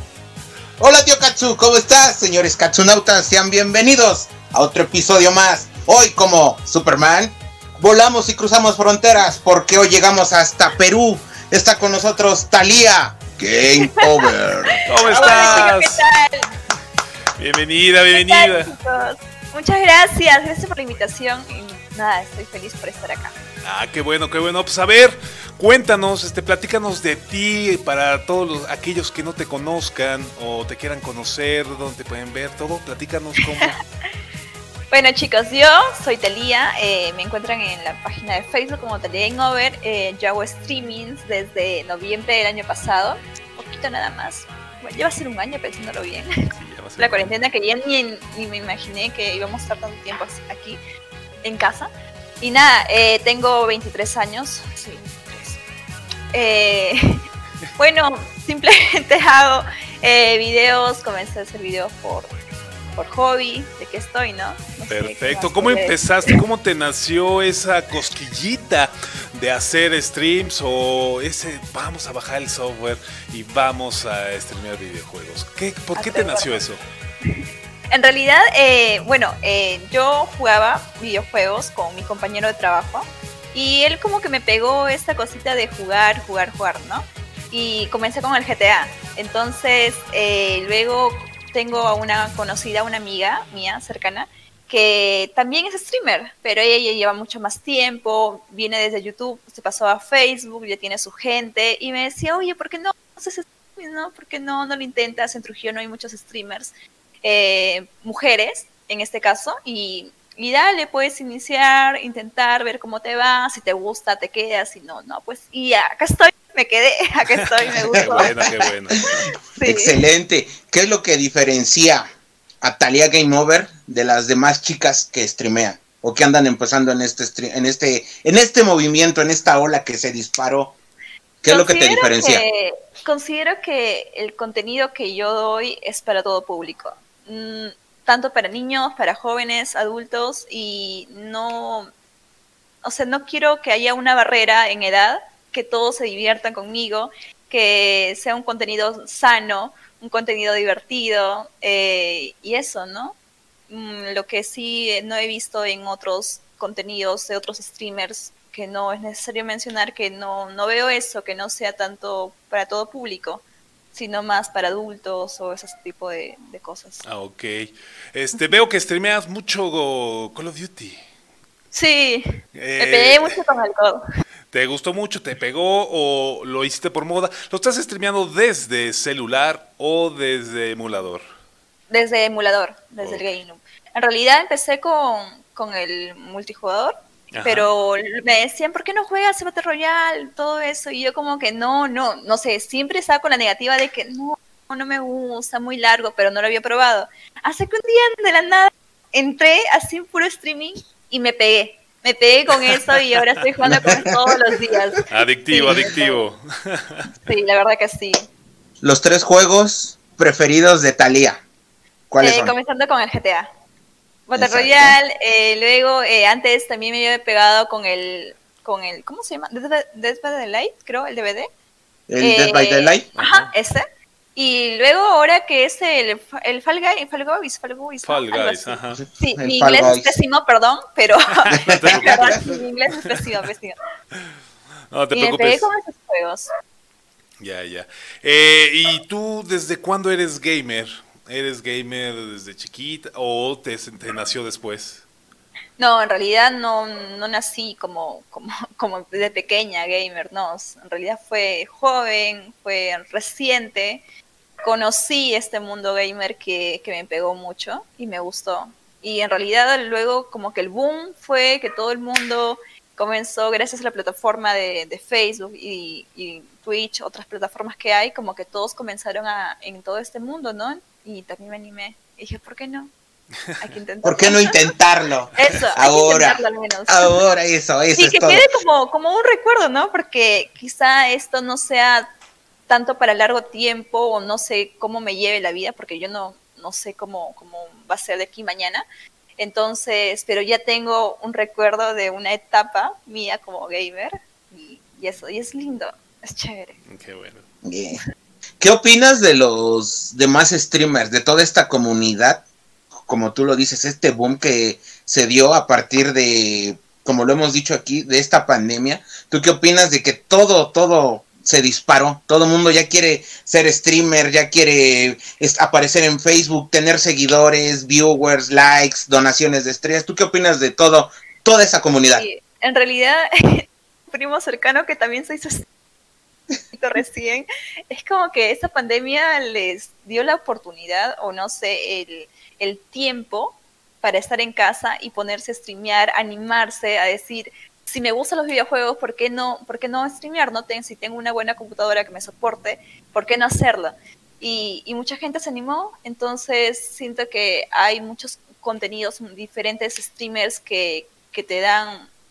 Hola tío Katsu, ¿cómo estás? Señores Katsunautas, sean bienvenidos a otro episodio más. Hoy como Superman, volamos y cruzamos fronteras porque hoy llegamos hasta Perú. Está con nosotros Talía. Game over. ¿Cómo estás? Bienvenida, bienvenida. Muchas gracias, gracias por la invitación y nada, estoy feliz por estar acá. Ah, qué bueno, qué bueno. Pues a ver, cuéntanos, este, platícanos de ti para todos los, aquellos que no te conozcan o te quieran conocer, dónde te pueden ver, todo. Platícanos cómo. bueno chicos, yo soy Talía, eh, me encuentran en la página de Facebook como Talía Over. Eh, yo hago streamings desde noviembre del año pasado, un poquito nada más. Bueno, lleva a ser un año pensándolo bien. la cuarentena que ya ni, ni, me imaginé que íbamos a estar tanto tiempo aquí en casa. Y nada, eh, tengo 23 años. Sí, 23. Eh, bueno, simplemente hago eh, videos, comencé a hacer videos por, por hobby, de que estoy, ¿no? Perfecto. ¿Cómo empezaste? ¿Cómo te nació esa cosquillita de hacer streams o ese vamos a bajar el software y vamos a streamear videojuegos? ¿Qué, ¿Por qué te nació eso? En realidad, eh, bueno, eh, yo jugaba videojuegos con mi compañero de trabajo y él como que me pegó esta cosita de jugar, jugar, jugar, ¿no? Y comencé con el GTA. Entonces, eh, luego tengo a una conocida, una amiga mía cercana, que también es streamer, pero ella lleva mucho más tiempo, viene desde YouTube, se pasó a Facebook, ya tiene su gente, y me decía, oye, ¿por qué no haces no? ¿Por qué no, no lo intentas? En Trujillo no hay muchos streamers, eh, mujeres en este caso, y, y dale, puedes iniciar, intentar, ver cómo te va, si te gusta, te quedas, si no, no, pues, y acá estoy, me quedé, acá estoy, me gustó. qué bueno, qué bueno. Excelente. ¿Qué es lo que diferencia a Talia Game Over de las demás chicas que streamean o que andan empezando en este en este en este movimiento, en esta ola que se disparó? ¿Qué es lo que te diferencia? considero que el contenido que yo doy es para todo público. Mm, tanto para niños, para jóvenes, adultos y no o sea, no quiero que haya una barrera en edad, que todos se diviertan conmigo, que sea un contenido sano, un contenido divertido eh, y eso, ¿no? Mm, lo que sí no he visto en otros contenidos de otros streamers que no es necesario mencionar que no, no veo eso, que no sea tanto para todo público, sino más para adultos o ese tipo de, cosas. Ah, ok. Este, veo que streameas mucho Call of Duty. Sí, me pegué eh, mucho con el COD. ¿Te gustó mucho? ¿Te pegó o lo hiciste por moda? ¿Lo estás streameando desde celular o desde emulador? Desde emulador, desde el Game En realidad empecé con, con el multijugador, pero me decían, ¿por qué no juegas Battle Royale? Todo eso. Y yo como que no, no, no sé, siempre estaba con la negativa de que no, no me gusta, muy largo, pero no lo había probado. Hace que un día de la nada entré así en puro streaming y me pegué me pegué con eso y ahora estoy jugando con todos los días. Adictivo, adictivo. Sí, la verdad que sí. Los tres juegos preferidos de Thalía. ¿Cuáles eh, Comenzando con el GTA. Battle Royale, eh, luego eh, antes también me había pegado con el, con el, ¿cómo se llama? Dead by the Light, creo, el DVD. ¿El Dead by the Light? Ajá, ese. Y luego ahora que es el, el Fall Guys, Fall Guys, Fall Guys. Fall Guys, ajá. Sí, mi inglés es pésimo, perdón, pero mi inglés es pésimo, pésimo. No te y preocupes. Me pegué con esos juegos. Ya, ya. Eh, ¿Y tú desde cuándo eres gamer? ¿Eres gamer desde chiquita o te, nació después? No, en realidad no, no nací como, como, como de pequeña gamer, no. En realidad fue joven, fue reciente conocí este mundo gamer que, que, me pegó mucho y me gustó. Y en realidad luego como que el boom fue que todo el mundo comenzó, gracias a la plataforma de, de Facebook y, y, Twitch, otras plataformas que hay, como que todos comenzaron a, en todo este mundo, ¿no? Y también me animé. Y dije, ¿por qué no? Hay que intentarlo. ¿Por qué no intentarlo? Eso, ahora, hay que intentarlo al menos. Ahora, eso, eso. Y que quede como, como un recuerdo, ¿no? Porque quizá esto no sea tanto para largo tiempo o no sé cómo me lleve la vida, porque yo no, no sé cómo, cómo va a ser de aquí mañana. Entonces, pero ya tengo un recuerdo de una etapa mía como gamer y, eso, y es lindo, es chévere. Qué bueno. ¿Qué opinas de los demás streamers, de toda esta comunidad? Como tú lo dices, este boom que se dio a partir de, como lo hemos dicho aquí, de esta pandemia. ¿Tú qué opinas de que todo, todo se disparó. Todo mundo ya quiere ser streamer, ya quiere aparecer en Facebook, tener seguidores, viewers, likes, donaciones de estrellas. ¿Tú qué opinas de todo, toda esa comunidad? en realidad, primo cercano que también hizo recién, es como que esta pandemia les dio la oportunidad, o no sé, el, el tiempo para estar en casa y ponerse a streamear, animarse a decir, si me gustan los videojuegos, ¿por qué no, por qué no streamear? ¿no? si tengo una buena computadora que me soporte, ¿por qué no hacerlo? Y, mucha gente se animó, entonces siento que hay muchos contenidos, diferentes streamers que, que te dan